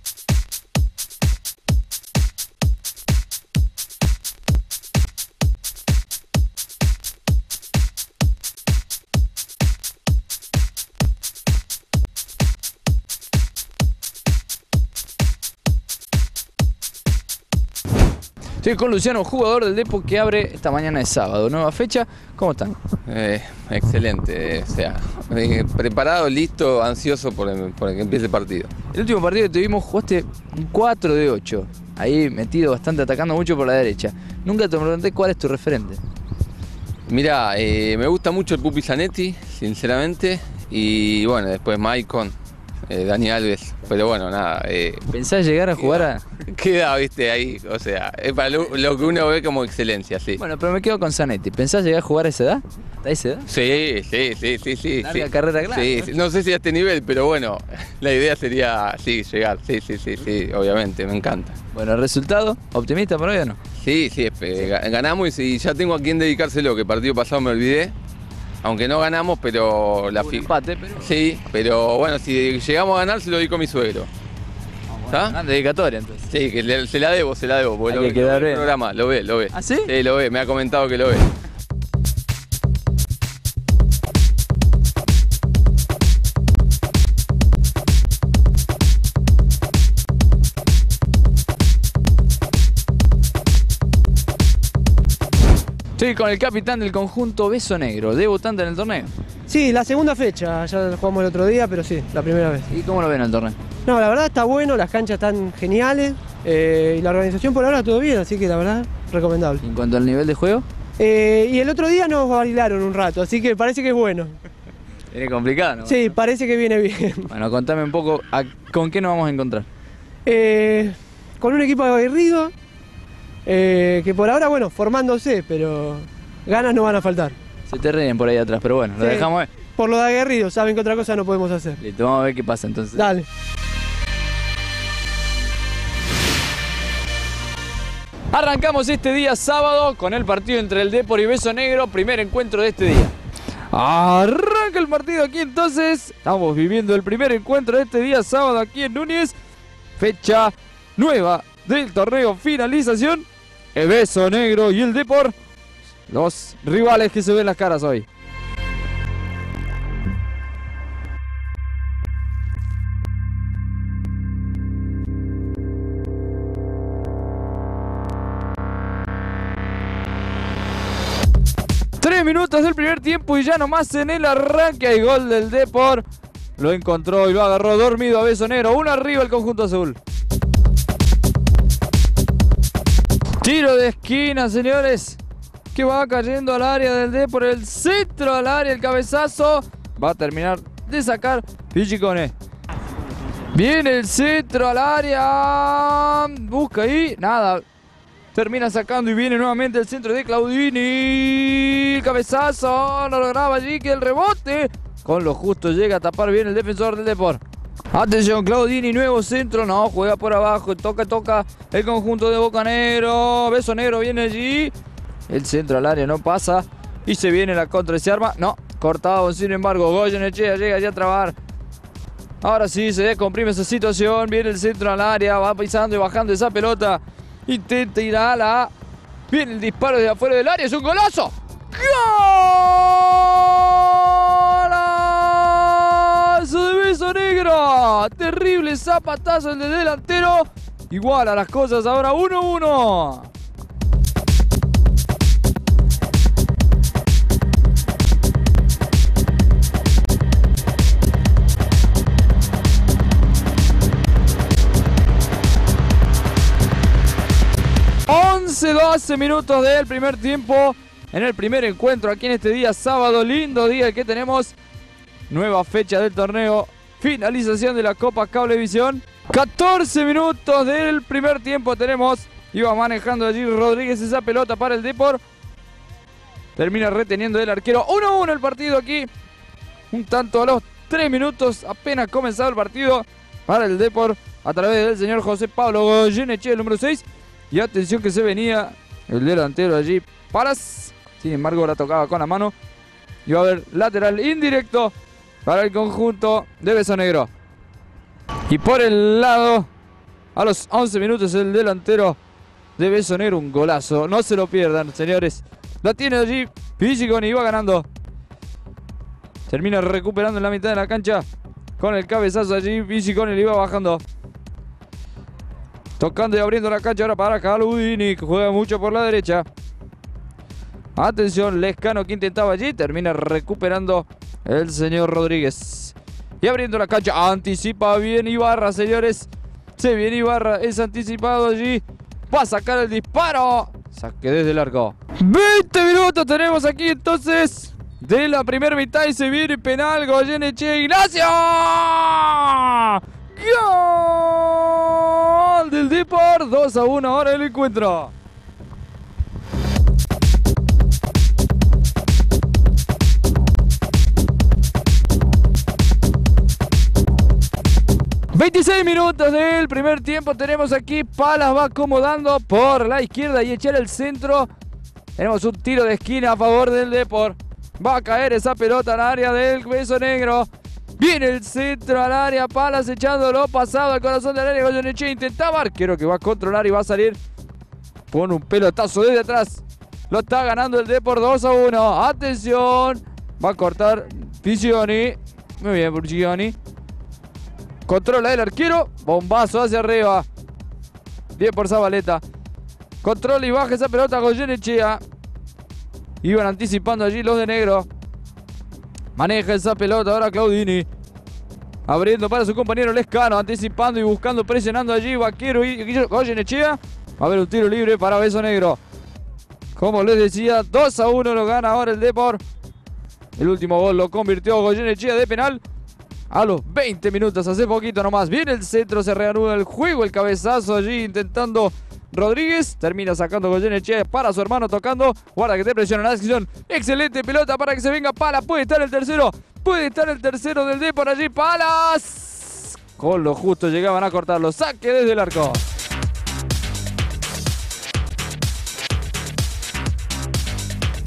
Estoy con Luciano, jugador del Depo que abre esta mañana de sábado. Nueva fecha. ¿Cómo están? Eh, excelente, eh, o sea, eh, preparado, listo, ansioso por, el- por que empiece el partido. El último partido que tuvimos jugaste un 4 de 8. Ahí metido bastante, atacando mucho por la derecha. Nunca te pregunté cuál es tu referente. Mirá, eh, me gusta mucho el Pupi Zanetti, sinceramente, y bueno, después Maicon, eh, Dani Alves, pero bueno, nada, eh, ¿Pensás llegar a jugar a.? queda, viste, ahí, o sea, es para lo, lo que uno ve como excelencia, sí. Bueno, pero me quedo con Zanetti. ¿Pensás llegar a jugar a esa edad? ¿A esa edad? Sí, sí, sí, sí, sí. Larga sí. carrera clara, Sí, ¿no? sé si a este nivel, pero bueno, la idea sería, sí, llegar, sí, sí, sí, sí, obviamente, me encanta. Bueno, resultado, optimista por hoy o no? Sí, sí, ga- ganamos y, y ya tengo a quién dedicárselo, que el partido pasado me olvidé. Aunque no ganamos, pero la Un empate, pero. Sí, pero bueno, si llegamos a ganar se lo dedico a mi suegro. ¿Está? Gran dedicatoria entonces. Sí, que le- se la debo, se la debo. porque Hay lo, que lo quedar ve el bien. programa, lo ve, lo ve. ¿Ah, sí? Sí, lo ve, me ha comentado que lo ve. Estoy con el capitán del conjunto Beso Negro, debutante en el torneo. Sí, la segunda fecha, ya jugamos el otro día, pero sí, la primera vez. ¿Y cómo lo ven el torneo? No, la verdad está bueno, las canchas están geniales eh, y la organización por ahora todo bien, así que la verdad, recomendable. En cuanto al nivel de juego, Eh, y el otro día nos bailaron un rato, así que parece que es bueno. viene complicado, ¿no? Sí, parece que viene bien. Bueno, contame un poco a- con qué nos vamos a encontrar. Eh, con un equipo aguerrido, eh, que por ahora, bueno, formándose, pero ganas no van a faltar. Se te ríen por ahí atrás, pero bueno, lo dejamos ver. Por lo de aguerrido, saben que otra cosa no podemos hacer. Listo, vamos a ver qué pasa entonces. Dale. Arrancamos este día sábado con el partido entre el Depor y Beso Negro, primer encuentro de este día. Arranca el partido aquí entonces. Estamos viviendo el primer encuentro de este día sábado aquí en Núñez. Fecha nueva del torneo finalización. El Beso Negro y el Depor. Los rivales que se ven las caras hoy. Tres minutos del primer tiempo y ya nomás en el arranque hay gol del Depor. Lo encontró y lo agarró dormido a Beso Negro. Uno arriba el conjunto azul. Tiro de esquina, señores. Que va cayendo al área del Depor. El centro al área, el cabezazo. Va a terminar de sacar Pichicone. Viene el centro al área. Busca ahí. Nada. Termina sacando y viene nuevamente el centro de Claudini. El cabezazo. No lograba allí que el rebote. Con lo justo llega a tapar bien el defensor del Depor. Atención, Claudini, nuevo centro. No, juega por abajo. Toca, toca el conjunto de Boca Negro. Beso Negro viene allí. El centro al área no pasa. Y se viene la contra. ¿Se arma? No, cortado. Sin embargo, Goyenechea llega ya a trabar. Ahora sí, se descomprime esa situación. Viene el centro al área. Va pisando y bajando esa pelota. Intenta ir a la. Viene el disparo de afuera del área. Es un golazo. ¡Golazo de beso negro! Terrible zapatazo el del delantero. Igual a las cosas ahora 1-1. Once, 12 minutos del primer tiempo en el primer encuentro aquí en este día sábado, lindo día que tenemos. Nueva fecha del torneo, finalización de la Copa Cablevisión. 14 minutos del primer tiempo tenemos. Iba manejando allí Rodríguez esa pelota para el Depor. Termina reteniendo el arquero. 1-1 el partido aquí. Un tanto a los 3 minutos apenas comenzado el partido para el Depor a través del señor José Pablo Goyeneche, el número 6. Y atención que se venía el delantero allí. Paras. Sin embargo, la tocaba con la mano. Y va a haber lateral indirecto para el conjunto de Beso Negro. Y por el lado, a los 11 minutos, el delantero de Beso Negro. Un golazo. No se lo pierdan, señores. La tiene allí Pichiconi y va ganando. Termina recuperando en la mitad de la cancha. Con el cabezazo allí. Pichiconi le iba bajando. Tocando y abriendo la cancha ahora para Caludini, que juega mucho por la derecha. Atención, Lescano que intentaba allí. Termina recuperando el señor Rodríguez. Y abriendo la cancha. Anticipa bien Ibarra, señores. Se viene Ibarra. Es anticipado allí. Va a sacar el disparo. Saque desde el arco. 20 minutos tenemos aquí entonces. De la primera mitad y se viene penal. Goyeneche Ignacio. Gol del Depor. 2 a 1 ahora el encuentro. ...26 minutos del primer tiempo... ...tenemos aquí... ...Palas va acomodando por la izquierda... ...y echar el centro... ...tenemos un tiro de esquina a favor del Depor... ...va a caer esa pelota al área del beso negro... Viene el centro al área, Palas echándolo pasado al corazón del área. Goyeneche intentaba, arquero que va a controlar y va a salir. Pone un pelotazo desde atrás. Lo está ganando el D por 2 a 1. Atención. Va a cortar Piccioni. Muy bien, Piccioni. Controla el arquero. Bombazo hacia arriba. Bien por Zabaleta. Controla y baja esa pelota Goyenechea. Iban anticipando allí los de negro. Maneja esa pelota ahora Claudini. Abriendo para su compañero Lescano. Anticipando y buscando, presionando allí Vaquero y Goyenechea. Va a haber un tiro libre para Beso Negro. Como les decía, 2 a 1 lo gana ahora el Depor. El último gol lo convirtió Goyenechea de penal. A los 20 minutos, hace poquito nomás. Viene el centro, se reanuda el juego. El cabezazo allí intentando Rodríguez. Termina sacando Goyenechea para su hermano tocando. Guarda que te presiona la. Excelente pelota para que se venga Pala. Puede estar el tercero. Puede estar el tercero del D por allí. Palas. Con lo justo llegaban a cortarlo. Saque desde el arco.